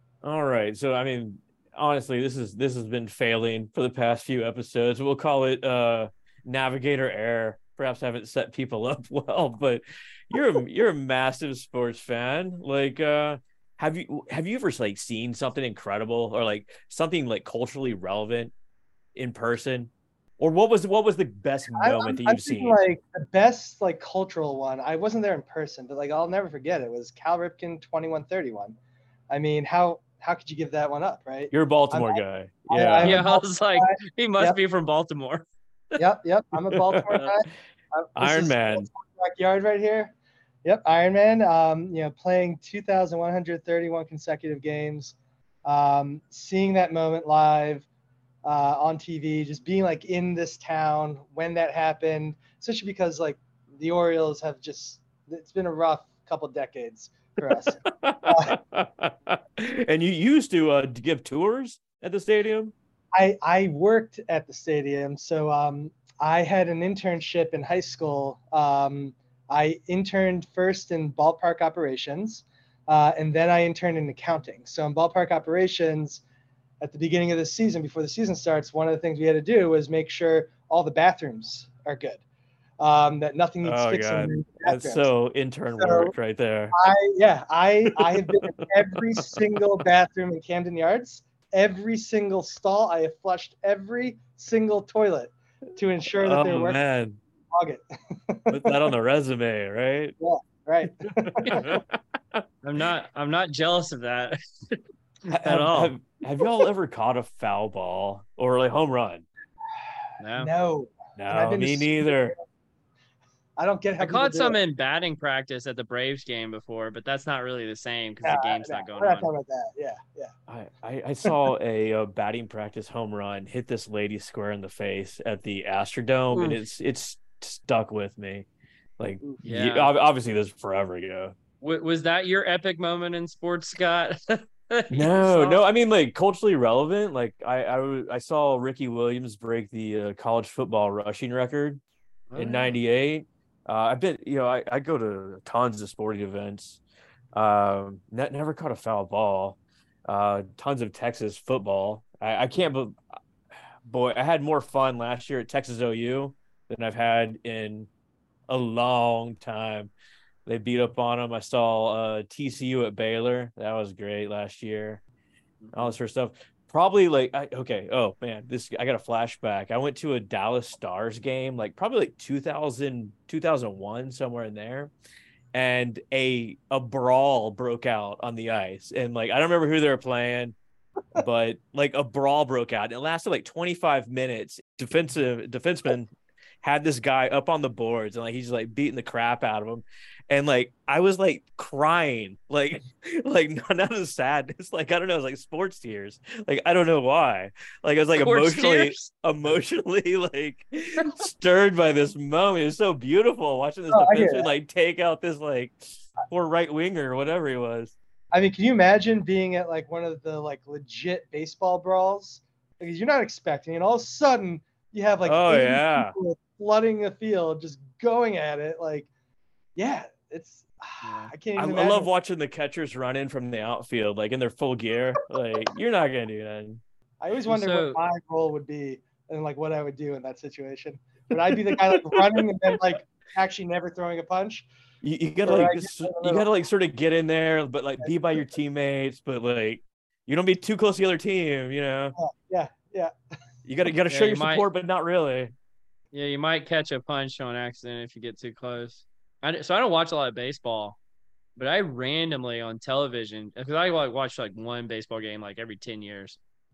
All right. So I mean, honestly, this is this has been failing for the past few episodes. We'll call it uh navigator error. Perhaps I haven't set people up well, but you're a, you're a massive sports fan. Like uh have you have you ever like seen something incredible or like something like culturally relevant in person? Or what was what was the best moment I'm, that you've thinking, seen? like the best like cultural one. I wasn't there in person, but like I'll never forget it was Cal Ripken 2131. I mean, how how could you give that one up, right? You're a Baltimore guy. I- Yeah. I'm yeah, I Baltimore was like, he must Yep. be from Baltimore. yep, yep. I'm a Baltimore guy. Uh, Iron Man. backyard right here. Yep, Iron Man. Um, you know, playing 2,131 consecutive games, um, seeing that moment live, uh, on TV, just being like in this town when that happened, especially because like the Orioles have just it's been a rough couple decades for us. and you used to uh, give tours at the stadium. I I worked at the stadium, so um, I had an internship in high school. Um, I interned first in ballpark operations, uh, and then I interned in accounting. So in ballpark operations, at the beginning of the season, before the season starts, one of the things we had to do was make sure all the bathrooms are good. Um, that nothing needs Oh, fixing. God. in the That's so intern So- work right there. I yeah, I I have been in every single bathroom in Camden Yards, every single stall. I have flushed every single toilet to ensure that they're Oh working. man, Log it. put that on the resume, right? Yeah, Right. I'm not. I'm not jealous of that at have, all. Have, have y'all ever caught a foul ball or like home run? No. No, No, me school. neither. I don't get how I caught some it. in batting practice at the Braves game before, but that's not really the same because Nah, the game's nah, not going We're not on. talking about that. Yeah, yeah. I, I, I saw a, uh batting practice home run hit this lady square in the face at the Astrodome, and it's it's stuck with me. Like, Yeah. yeah, ob- obviously this is forever ago. W- was that your epic moment in sports, Scott? No, no, I mean like culturally relevant. Like I, I, I saw Ricky Williams break the uh, college football rushing record Oh, in '98. Uh, I've been, you know, I, I go to tons of sporting events. Um, ne- never caught a foul ball. Uh, tons of Texas football. I, I can't, but boy, I had more fun last year at Texas OU than I've had in a long time. They beat up on them. I saw uh, TCU at Baylor. That was great last year. All this sort of stuff. Probably like I, okay. Oh man, this I got a flashback. I went to a Dallas Stars game, like probably like 2000, 2001, somewhere in there, and a a brawl broke out on the ice. And like I don't remember who they were playing, but like a brawl broke out. It lasted like 25 minutes. Defensive defenseman had this guy up on the boards and like he's like beating the crap out of him. And like I was like crying, like like not, not as sadness, like I don't know, it's like sports tears. Like I don't know why. Like I was like Sports emotionally tears? emotionally like stirred by this moment. It was so beautiful watching this Oh, defenseman like take out this like poor right winger or whatever he was. I mean, can you imagine being at like one of the like legit baseball brawls? Because you're not expecting, and all of a sudden you have like Oh, 80 yeah. People flooding the field, just going at it. Like, yeah, it's Yeah. I can't I, even I love watching the catchers run in from the outfield, like in their full gear. Like you're not gonna do that. I always wonder So- what my role would be and like what I would do in that situation. Would I'd be the guy like running and then like actually never throwing a punch? You, you gotta Or like just, get you gotta like sort of get in there, but like be by your teammates, but like you don't be too close to the other team. You know, Yeah, yeah. you gotta you gotta Yeah, show you your might- support, but not really. Yeah, you might catch a punch on accident if you get too close. I, so I don't watch a lot of baseball, but I randomly on television because I like watch like one baseball game like every ten years,